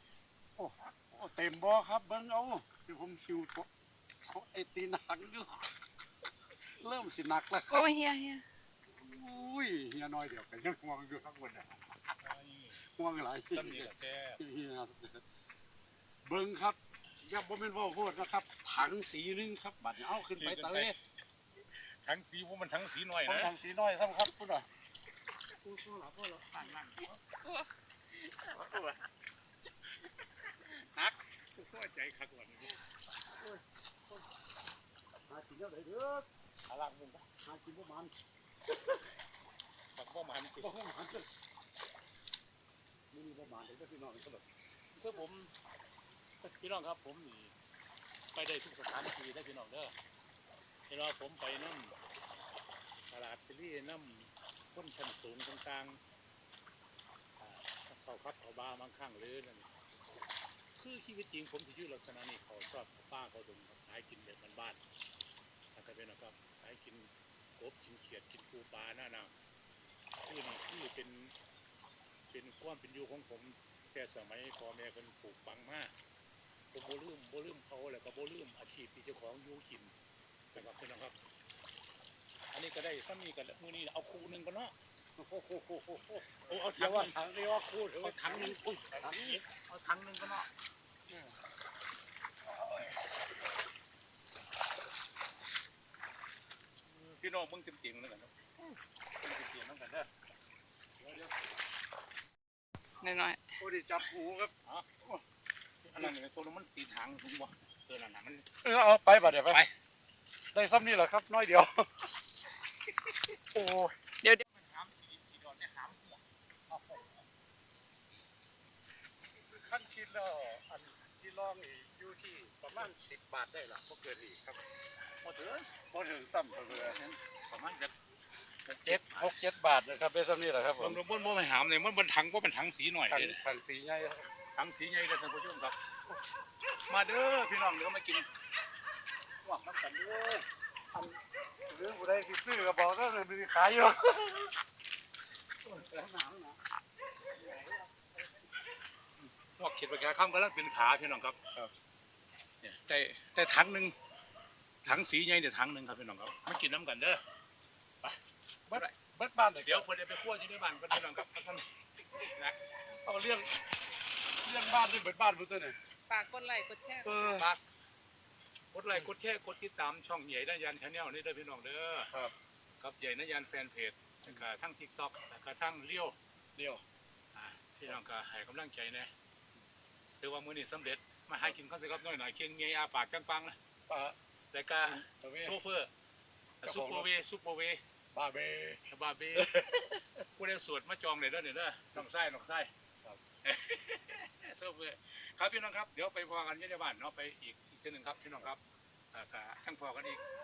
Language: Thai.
โอ้โอ้เต็มบ่ครับเบิ้งเอาเดี๋ยวผมคิวเขาไอตีนหักอยู่ เริ่มสิหนักแล้ว โอ้ยเฮียเฮียอุ้ยเฮียน้อยเดี๋ยวกันยังห่วงอยู่ข้างบนน่ะห่วงหลายซ้ำนี่ก็แซ่บเฮียเบิ้งครับอย่าบ่แม่นเว่าโคตรนะครับ ถังสีหนึงครับบัดนี้เอาขึ้นไปเตยทั้งสีพวกมันทั้งสีหน่อยผมนะถังสีน้อยซ้ำครับพุ่นน่ะเข้าใจคักกว่านี้หากินแล้วได้เด้ออาลังมุงหากินบ่มันบักบ่มันติบ่ฮู้มันเด้อนี่นี่บ่มันเด้อพี่น้องครับบคือผมพี่น้องครับ ผมนี่ไปได้ทุกสถานที่ได้พี่น้องเด้อเวลาผมไปน้ำตลาดไปรี่น้ำต้นชั้นสูงต่างๆอ่าเขาพัดเขาบาบางข้างเลยนั่นคือชีวิตจริงผมที่อยู่ลักษณะนี้เขาชอบป้าเขาดงครับหายกินแบบบ้านๆนะครับพี่น้องครับ หากินกบกินเขียดกินปูปลาหน้าหนาวคือนี่คือเป็นเป็นความเป็นอยู่ของผม แต่สมัยพ่อแม่เพิ่นปลูกฝังมากผมโบลืมโบลืมเขาแล้วก็โบลืมอาชีพที่เจ้าของอยู่กินนะครับพี่น้องครับ อันนี้ก็ได้ซ้ำนี้กันมือนี้เอาคู่หนึ่งก่อนเนาะโอ้โหโหโหโหโหโอ้เอาเดี๋ถัยวงว่านึงเรียวเอาถังหนึงอุ้เอาถังหนึงก่อนเนาะ พี่น้องเบิ่งเต็มๆแล้วกันเนาะเบิ่งเต็มๆแล้วกันเด้อน้อยโอ้ดิจับหูครับอันนั้นเนี่ยตัวนั้นมันตีทางถูกบ่ตัวนั้นน่ะมันเออเอาไปบัดเดี๋ยวไปได้ซ้ำนี่แหละครับ น้อยเดียว โอ้ๆเดี๋ยวเดี๋ยวถามกี่กี่ดอนจะถามหัวขั้นคิดแล้วอัน ที่ลองนี่อยู่ที่ประมาณสิบบาทได้ละบ่เกินอีกครับบ่ถึงบ่ถึงซ้ำเลยประมาณจะเจ็ดหกเจ็ดบาทนะครับได้ซ้ำนี่แหละครับผผมมบ่บ่ไปหามเลยมันเป็นถังบ่เป็นถังสีหน่อยถังเด้ถังสีใหญ่ครับถังสีใหญ่เด้อท่านผู้ชมครับ มาเด้อพี่น้องเดี๋ยวมากินหวังน้ำกันเด้ออันหรือผู้ใดสิซื้อก็บอกก็เลยมีขายอยู่ อกเขีดปากกาข้ามกำลังเป็นขาพี่น้องครับครับเนี่ยได้ได้ถังหนึ่งถังสีใหญ่เนี่ยถังหนึ่งครับพี่น้องครับมากินน้ำกันเด้อไปเบิดเบิดบ้านเลยเดี๋ยวคนจะไปคั่วอยู่ในบ้านก็พี่น้องครับท่านนะเอาเรื่องเรื่องบ้านด้วยเบิดบ้านเบิดตัวเนี่ยฝากกดไลค์กดแชร์เออฝากกดไลค์กดแชร์กดติดตามช่องใหญ่นยันชาแนลนี่เด้อพี่น้องเด้อครับครับใหญ่นยันแฟนเพจแล้วก็ทั้งทิกต็อกแล้วก็ทั้งเลี้ยวเดียวอ่าพี่น้องก็ให้กำลังใจนะ ถือว่ามื้อนี้สำเร็จมาให้กินข้าวสิครับน้อยหน่อยเคียงเมียอาปากปังๆนะปลาแล้วก็ตะเวโชเฟอร์ซุปเปอร์เวย์ซุปเปอร์เวย์บาเบบาร์เบผู้ใดสวดมาจองเลยเด้อเนี่ยเด้อน้องไส้น้องไส้ครับโชเฟอร์ครับพี่น้องครับเดี๋ยวไปพอกันอยี่ในบ้านเนาะไปอีกอีกทีหนึ่งครับพี่น้องครับอ่าก็ทั้งพอกันอีก